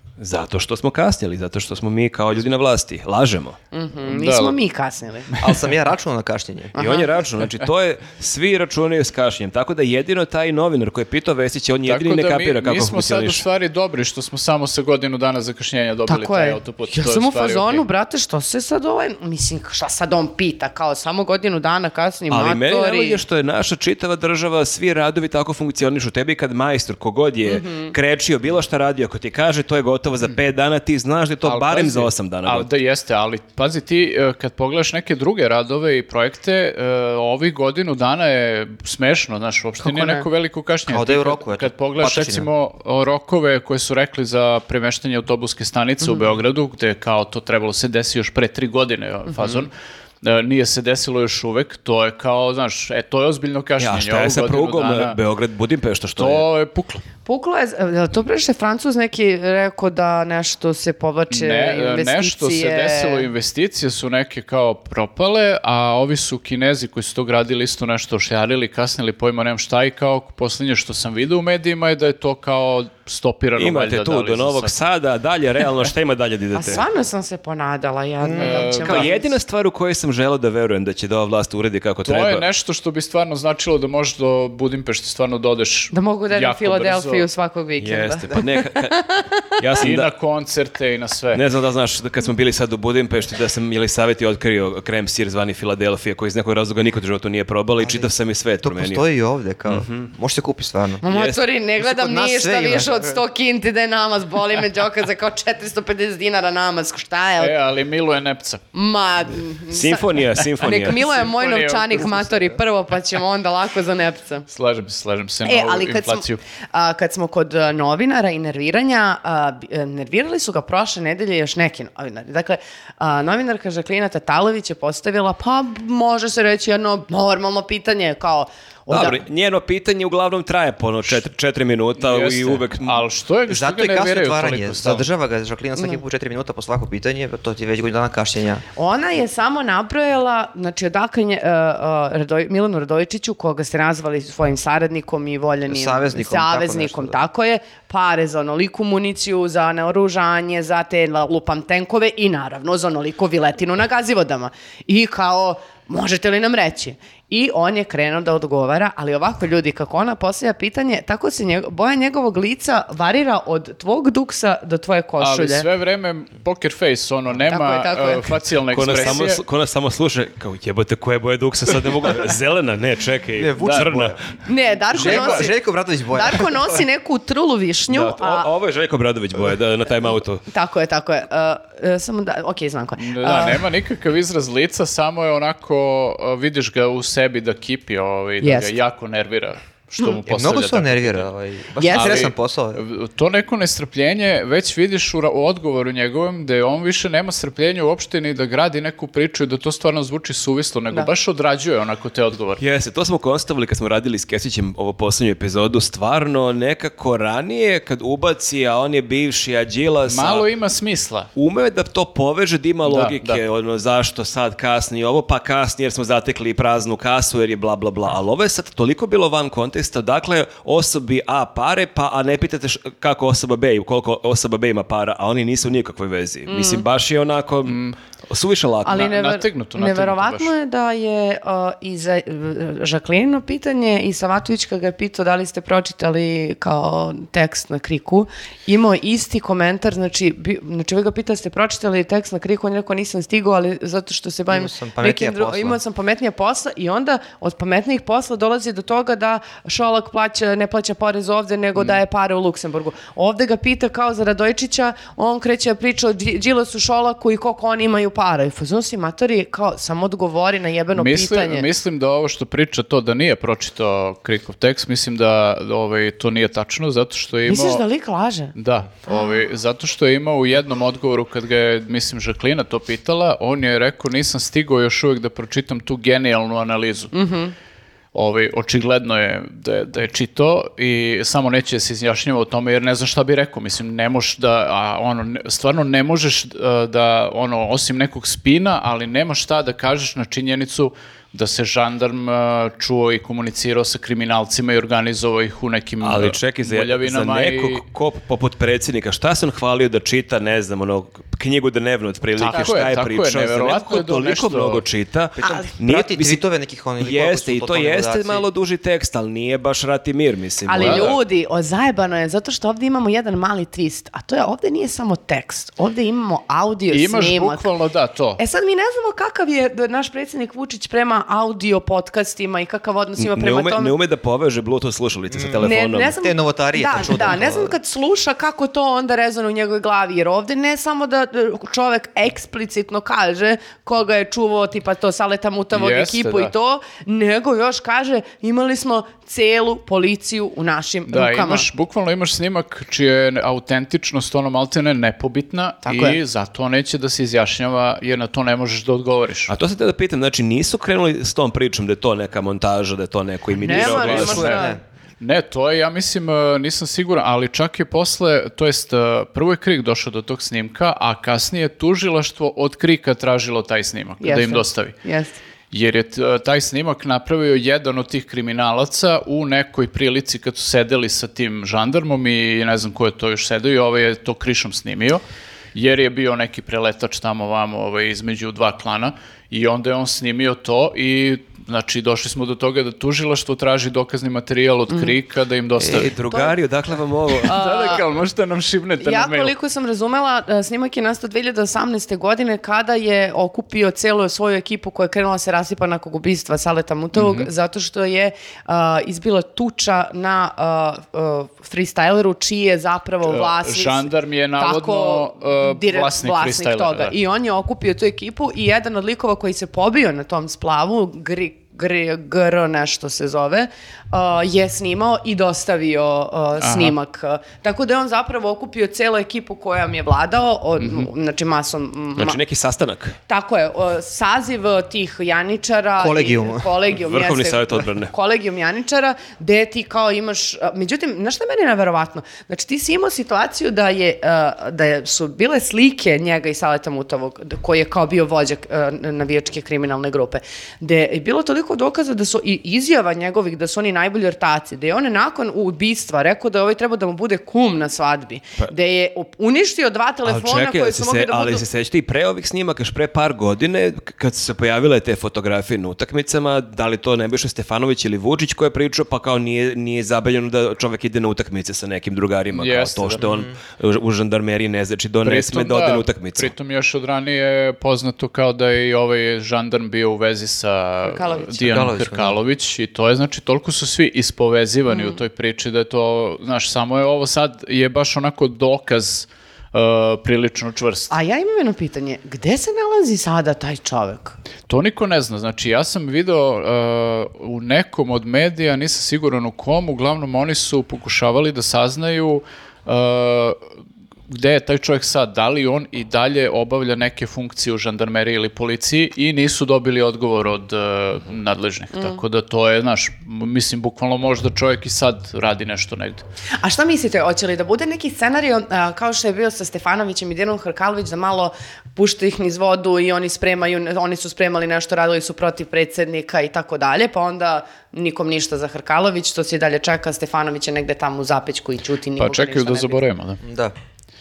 Zato što smo kasnili, zato što smo mi kao ljudi na vlasti, lažemo. Nismo mi kasnili. Ali sam ja računao na kašnjenje. I on je račun, znači to je, svi računaju s kašnjem, tako da jedino taj novinar koji je pitao Vesića, on jedini ne kapira mi, kako mi smo sad u funkcioniš. stvari dobri što smo samo sa godinu dana zakašnjenja dobili Tako taj je. autoput. Ja to je sam u stvari fazonu, okej. brate, što se sad ovaj... Mislim, šta sad on pita, kao samo godinu dana kasnije, Ali meni matori. je što je naša čitava država, svi radovi tako funkcionišu. Tebi kad majstor, kogod je Mhm. krečio, bilo šta radio, ako ti kaže to je gotovo za 5 dana, ti znaš da je to Ali Pa barem pazi, za 8 dana. ali gotovo. da jeste, ali pazi ti e, kad pogledaš neke druge radove i projekte, e, ovih godinu dana je smešno, znaš, uopšte Kako nije ne? neko veliko kašnjenje. Kao da Ti je u kad- roku, eto, Kad pogledaš patačina. recimo o, rokove koje su rekli za Mhm. Mhm. premeštanje autobuske stanice u Beogradu, gde kao to trebalo se desi još pre tri godine e, fazon, e, nije se desilo još uvek, to je kao, znaš, e, to je ozbiljno kašnjenje. Ja, šta je Ovu sa godinu prugom dana- Beograd-Budimpešta? Što je? To je puklo. Puklo je, je li to previše Francuz neki rekao da nešto se povlače Ne, e, investicije? nešto se desilo, investicije su neke kao propale, a ovi su kinezi koji su to gradili isto nešto ošjarili, kasnili, pojma nemam šta i kao posljednje što sam vidio u medijima je da je to kao stopirano. Imate valjda, da tu li do za Novog sad. Sada, dalje, realno, šta ima dalje da idete? A stvarno sam se ponadala, jadno. E, da ćemo- Kao jedina stvar u kojoj sam želeo da verujem da će da ova vlast uredi kako To treba. je nešto što bi stvarno značilo da možeš do Budimpešte stvarno dodeš Da mogu da idem u jako Filadelfiju brzo. svakog vikenda. Jeste, pa ne, ka- ka- ja sam I da, na koncerte i na sve. ne znam da znaš, da kad smo bili sad u Budimpešti, da sam Jelisaveti otkrio krem sir zvani Filadelfija, koji iz nekog razloga nikad u životu nije probala i čitav sam i svet To promenio. postoji i ovde, kao. Mhm. Može se kupiti stvarno. Ma motori, ne gledam kod nas ništa sve ima. više od 100 kinti da je namaz, boli me džoka za kao 450 dinara namaz, šta je? E, ali Miluje Nepca. Ma, Simfonija, simfonija. nek Milo je moj Simfonija novčanik matori prvo, pa ćemo onda lako za nepca. Slažem se, slažem se na E, ovu ali kad smo, inflaciju. a, kad smo kod a, novinara i nerviranja, a, bi- e, nervirali su ga prošle nedelje još neki novinari. Dakle, a, novinarka Žaklina Tatalović je postavila, pa može se reći jedno normalno pitanje, kao... oda- Dobro, njeno pitanje uglavnom traje po ono četiri, četiri minuta i Jeste. uvek... Ali što je, što Zato ga je kasno nerviraju otvaranje. toliko stalno? Zadržava ga Žaklina svaki put 4 minuta po svako pitanje, to ti je već godinu dana kašnjenja. Ona je samo nabrojala, znači odakle nje, e, e, Radoj- Milanu Radojičiću, koga ste nazvali svojim saradnikom i voljenim Saveznikom, tako saveznikom, nešto, da. tako je, pare za onoliku municiju, za naoružanje, za te la- lupam tenkove i naravno za onoliku viletinu na gazivodama. I kao, možete li nam reći? I on je krenuo da odgovara, ali ovako ljudi, kako ona postavlja pitanje, tako se njego- boja njegovog lica varira od tvog duksa do tvoje košulje. Ali sve vreme poker face, ono, nema Pa Tako je, tako je. uh, facijalne Ko nas, ekspresije. samo, ko nas samo sluša, kao jebote, koje boje duksa, sad ne mogu, zelena, ne, čekaj, Ne, vučna crna. boja. Ne, Darko Željko, nosi... Željko Bratović Boja. Darko nosi neku trulu višnju, Da, a... o- ovo je Željko Bradović boje, da, na time auto. Tako je, tako je. Uh, uh, samo da, ok, znam ko je. Da, Uh, nema nikakav izraz lica, samo je onako, uh, vidiš ga u sebi da kipi ovaj, da Jest. ga jako nervira što mu E, postavlja. Mnogo se tako. on nervira. Ovaj. Baš Jeste. interesan Ali, posao. v- To neko nestrpljenje već vidiš u, ra- u odgovoru njegovom da je on više nema strpljenja uopšte ni da gradi neku priču i da to stvarno zvuči suvislo, nego Da. baš odrađuje onako te odgovore. Jeste, to smo konstatovali kad smo radili s Kesićem ovo poslednju epizodu, stvarno nekako ranije kad ubaci, a on je bivši, a Đilas, a- Malo ima smisla. umeo da to poveže, da ima logike, da. ono zašto sad kasni ovo, pa kasni jer smo zatekli praznu kasu jer je bla bla bla, ali ovo je sad toliko bilo van konteksta, dakle osobi A pare, pa a ne pitate š- kako osoba B i koliko osoba B ima para, a oni nisu u nikakvoj vezi. Mislim, baš je onako suviše lako. ali na- never, nategnuto, nategnuto neverovatno baš. je da je uh, i za uh, Žaklinino pitanje i Savatovićka ga je pitao da li ste pročitali kao tekst na kriku. Imao je isti komentar, znači, bi, znači ovaj ga pita ste pročitali tekst na kriku, on je rekao nisam stigao, ali zato što se bavim Imao sam pametnija nekim dru- posla. Imao sam pametnija posla i onda od pametnijih posla dolazi do toga da Šolak plaća, ne plaća porez ovde, Mm. nego daje pare u Luksemburgu. Ovde ga pita kao za Radojčića, on kreće priča o Đi- Đilasu Šolaku i koliko oni imaju para. I fazon si matori, kao, samo odgovori na jebeno mislim, pitanje. Mislim da ovo što priča to da nije pročitao Krikov tekst, mislim da ovaj, to nije tačno, zato što je imao... Misliš da lik laže? Da, ovaj, zato što je imao u jednom odgovoru kad ga je, mislim, Žaklina to pitala, on je rekao nisam stigao još uvijek da pročitam tu genijalnu analizu. Ovaj, očigledno je da, je da je čitao i samo neće da se izjašnjava o tome jer ne zna šta bi rekao. Mislim, ne možeš da, a, ono, ne- stvarno ne možeš a, da, ono, osim nekog spina, ali nema šta da kažeš na činjenicu da se žandarm a, čuo i komunicirao sa kriminalcima i organizovao ih u nekim a, Ali čekaj, za, za muljavinama i- nekog ko poput predsjednika, šta sam hvalio da čita, ne znam, ono, knjigu dnevno otprilike, Tako je, šta je, tako je, pričao, za nevjerovatno nekog ko je da toliko nešto- mnogo čita. Pa, Pritom, nije- prati mislim, tweetove nekih onih likova koji su Jeste, i to totalni jeste ludaci. malo duži tekst, ali nije baš rati mir, mislim. ono. Ali Da, da. ljudi, o, zajebano je, zato što ovdje imamo jedan mali twist, a to je ovdje nije samo tekst, ovdje imamo audio I imaš snimak. bukvalno da to. E sad mi ne znamo kakav je d- naš predsjednik Vučić prema audio podcastima i kakav odnos ima ne prema ume, tome. ne ume da poveže Bluetooth slušalice sa Ne, telefonom. ne znam, Te novotarije, da, to čudno. da, ne znam kad sluša kako to onda rezone u njegovoj glavi, jer ovdje ne samo da d- čovek eksplicitno kaže koga je čuvao, tipa to Saleta Mutavog Jeste, ekipu da. i to, nego još kaže imali smo celu policiju u našim Da, rukama. imaš, bukvalno imaš snimak čija je autentičnost ono maltene nepobitna i Tako je. zato neće da se izjašnjava jer na to ne možeš da odgovoriš. A to se te da pitam, znači nisu krenuli s tom pričom da je to neka montaža, da je to neko imitirao Nema, nema glas. šta. Ne. Ne, to je, ja mislim, e, nisam siguran, ali čak je posle, to jest, e, prvo je Krik došao do tog snimka, a kasnije je tužilaštvo od Krika tražilo taj snimak, da im Jeste. dostavi. Jeste. Jer je t- e, taj snimak napravio jedan od tih kriminalaca u nekoj prilici kad su sedeli sa tim žandarmom i ne znam ko je to još sedeo i ovaj je to krišom snimio jer je bio neki preletač tamo vamo ovaj, između dva klana i onda je on snimio to i znači došli smo do toga da tužilaštvo traži dokazni materijal Mm. od krika da im dostavi. Ej, drugari, odakle vam ovo? da, da, kao, možete nam šibnete Ja na mail. koliko sam razumela, e, snimak je nastao 2018. godine kada je okupio celu svoju ekipu koja je krenula se rasipa nakon ubistva Saleta Mutovog, Mhm. zato što je a, izbila tuča na a, a, freestyleru čiji je zapravo E, vlasnik. žandarm je navodno, e, direkt vlasnik freestylera, da. I on je okupio tu ekipu i jedan od likova koji se pobio na tom splavu, Gri, Gri, Gr nešto se zove, a, je snimao i dostavio a, snimak. Tako da je on zapravo okupio celu ekipu kojom je vladao, od, znači masom... m, Znači ma- neki sastanak. Tako je, o, saziv e, tih janičara... i- Kolegijum. kolegijum, Vrhovni jeste. savjet odbrane. Kolegijum janičara, gde ti kao imaš... a, Međutim, znaš šta je meni neverovatno? Znači, ti si imao situaciju da, je, e, da je, su bile slike njega i Saleta Mutovog, d- koji je kao bio vođak e, navijačke kriminalne grupe, gde je bilo toliko dokaza da su i izjava njegovih da su oni najbolji ortaci, da je on nakon ubistva rekao da je ovaj trebao da mu bude kum na svadbi, Pa- da je op- uništio dva telefona koji su se, mogli se- da budu... ali se sećate i pre ovih snimaka, još pre par godine, k- kad su se pojavile te fotografije na utakmicama, da li to ne biše Stefanović ili Vučić koji je pričao, pa kao nije, nije zabeljeno da čovek ide na utakmice sa nekim drugarima, Jeste, kao to da. Mhm. što je on u- u žandarmeriji ne znači da on ne sme da ode na utakmicu. Pritom još od ranije je poznato kao da je i ovaj žandarm bio u vezi sa Hrkalović. Dijanom Hrkalović, da. Hrkalović i to je znači toliko su svi ispovezivani u toj priči da je to, znaš, samo je ovo sad je baš onako dokaz uh, prilično čvrst. A ja imam jedno pitanje, gde se nalazi sada taj čovek? To niko ne zna. Znači, ja sam video uh, u nekom od medija, nisam siguran u kom, uglavnom oni su pokušavali da saznaju uh, gde je taj čovjek sad, da li on i dalje obavlja neke funkcije u žandarmeriji ili policiji i nisu dobili odgovor od uh, nadležnih. Mm. Tako da to je, znaš, m- mislim, bukvalno možda čovjek i sad radi nešto negde. A šta mislite, hoće li da bude neki scenario a, kao što je bio sa Stefanovićem i Dijanom Hrkalović da malo pušta ih niz vodu i oni spremaju, oni su spremali nešto, radili su protiv predsednika i tako dalje, pa onda nikom ništa za Hrkalović, to se i dalje čeka, Stefanović je negde tamo u zapećku i ćuti, nikoga Pa čekaju ništa da ne pita. zaboravimo, da. Da.